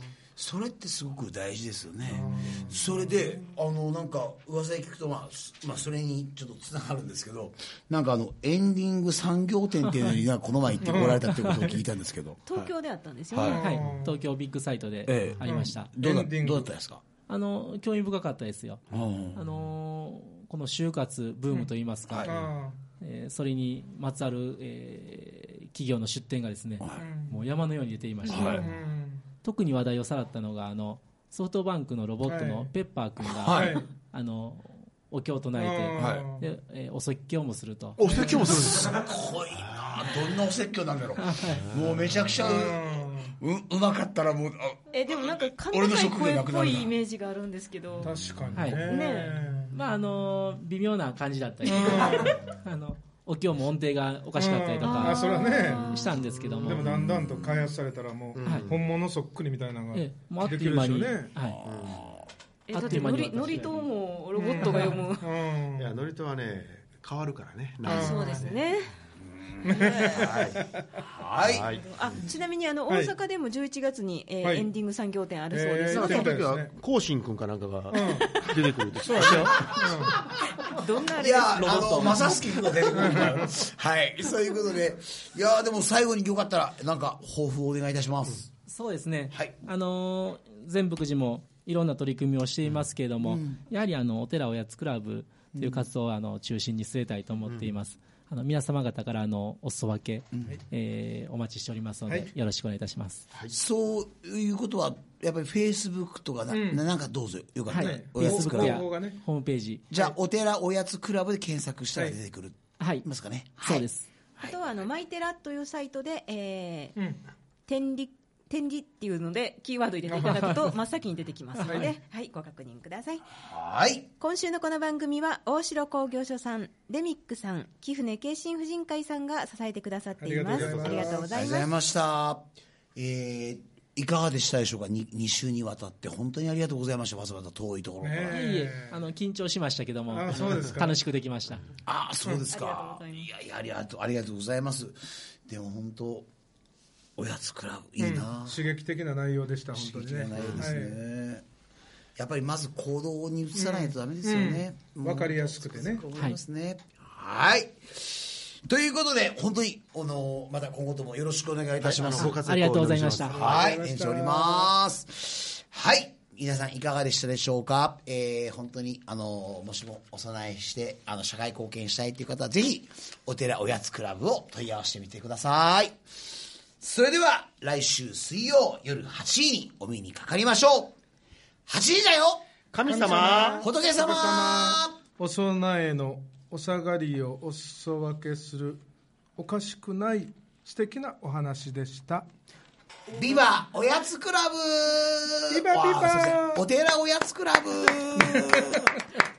それってすごく大事ですよねそれであのなんか噂で聞くと、まあすまあ、それにちょっとつながるんですけどなんかあのエンディング産業展っていうのになんかこの前行ってこられたっていうことを聞いたんですけど東京であったんですよね、はい、東京ビッグサイトええでありました、どうだエンディングどうだったですか、あの興味深かったですよ、うんあのーこの就活ブームといいますか、あえーそれにまつわる、えー企業の出展がですね、もう山のように出ていまして、ーうん特に話題をさらったのがあのソフトバンクのロボットはのいペッパー君が、はいあのお経を唱えて、はいでえーお説教もするとお説教もするんですすごいなどんなお説教なんだろうもうめちゃくちゃううまかったらもうあえでもなんか甲俺の高い職業声なっくなぽるないイメージがあるんですけど確かにはいねねまああの微妙な感じだったりとか、 あのお経も音程がおかしかったりとあそかれはねしたんですけどもでもだんだんと開発されたらもう本物そっくりみたいなのがええもうあっ出とていくうるで間しょうに、ねはい、えだあっっといてう間にの渡しりてのりともロボットが読むうんいやノリとはね変わるからねなんかそうですねはい、はいあちなみにあの大阪でも11月に、えーはいエンディング産業展あるそうですえーのそでの、時そうですはねこうしんくんかなんかが出てくるそうどんなあいれや、あの、まさしきが出てくるから。はい。そういうことで。いや、でも最後によかったら、なんか、抱負をお願いいたします。そうですね、はいあのー善福寺もいろんな取り組みをしていますけれども、やはりあのお寺おやつクラブという活動をあの中心に据えたいと思っています、あの皆様方からあのお裾分け、えーお待ちしておりますので、よろしくお願いいたします、そういうことは、やっぱり Facebook とかな、なんかどうぞよかったら。はいおやつクラ Facebook やブ。方法がねホームページじゃあ、お寺おやつクラブで検索したら出てくる。はいいますかね。。そうですすあとはあのマイテラというサイトで、えーん天理天理っていうのでキーワード入れていただく と真っ先に出てきますので、はい、ご確認ください。はい。今週のこの番組は大城工業所さん、デミックさん、貴船慶心婦人会さんが支えてくださっています。あありがりがありとうごとうございがとうございます。ました。えー、いかがでしたでしょうか 2, 二週にわたって本当にありがとうございましたわざわざ遠いところから、いねえいえあの緊張しましたけどもあそうですか楽しくできましたああそうですか、うんありがいとうございますやいやありがとうありがとうございますでも本当おやつクラブいいな、刺激的な内容でした本当刺に激ねがないですはいね、やっぱりまず行動に移さないとダメですよね、うんわかりやすくてねそう思いますねはいということで本当にあのまた今後ともよろしくお願いいたします、ありがとうございましたはい、わかりま延した長おります。はい。皆さんいかがでしたでしょうか、えー、本当に、あの、もしもお供えして、あの、社会貢献したいという方は、ぜひ、お寺おやつクラブを問い合わせてみてください。それでは、来週水曜夜8時にお目にかかりましょう。8時だよ神様仏様お供えのお下がりをお裾分けするおかしくない素敵なお話でしたビバおやつクラブビバビバわあすいませんお寺おやつクラブ